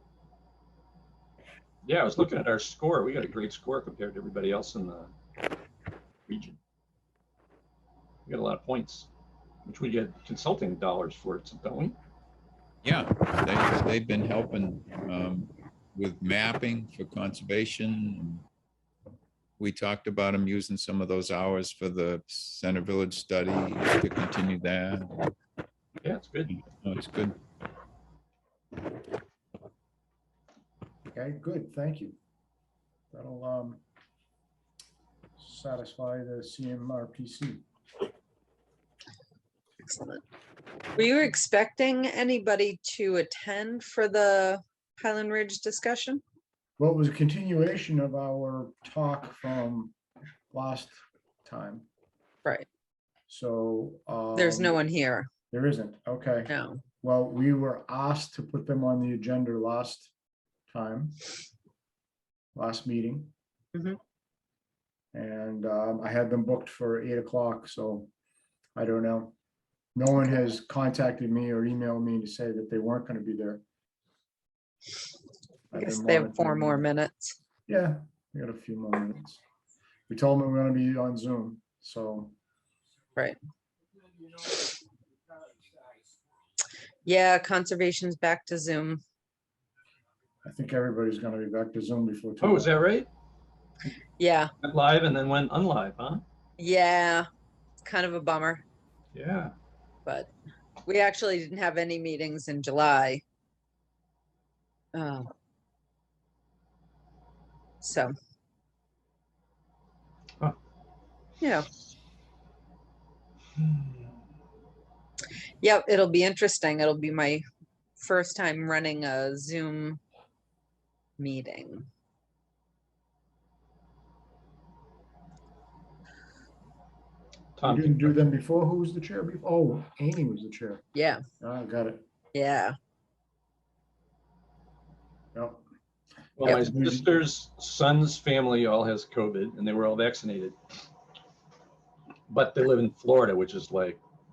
Yeah, I was looking at our score. We got a great score compared to everybody else in the region. We got a lot of points, which we get consulting dollars for, don't we? Yeah, they, they've been helping um, with mapping for conservation. We talked about them using some of those hours for the Center Village study to continue that. Yeah, it's good. No, It's good. Okay, good, thank you. That'll um satisfy the CMRPC. Excellent. Were you expecting anybody to attend for the Highland Ridge discussion? Well, it was a continuation of our talk from last time. Right. So. There's no um, one here. There isn't, okay. No. Well, we were asked to put them on the agenda last time, last meeting. Mhm. And um, I had them booked for eight o'clock, so I don't know. No one has contacted me or emailed me to say that they weren't going to be there. I I've guess been they have four monitoring more them. minutes. Yeah, we got a few more minutes. We told them we're gonna be on Zoom, so Yeah, conservation's back to Zoom. I think everybody's gonna be back to Zoom before. too Oh, is long. that right? Yeah, Went Live and then went unlive, huh? yeah. It's kind of a bummer. Yeah. but we actually didn't have any meetings in July. Uh, So. Huh. Yeah, yeah, it'll be interesting. It'll be my first time running a Zoom meeting. We Tom, didn't do them before. Who was the chair? before? Oh, Amy was the chair. Yeah, Ah, got it. yeah. Yep. well, my Yep. sister's son's family all has COVID and they were all vaccinated. But they live in Florida, which is like.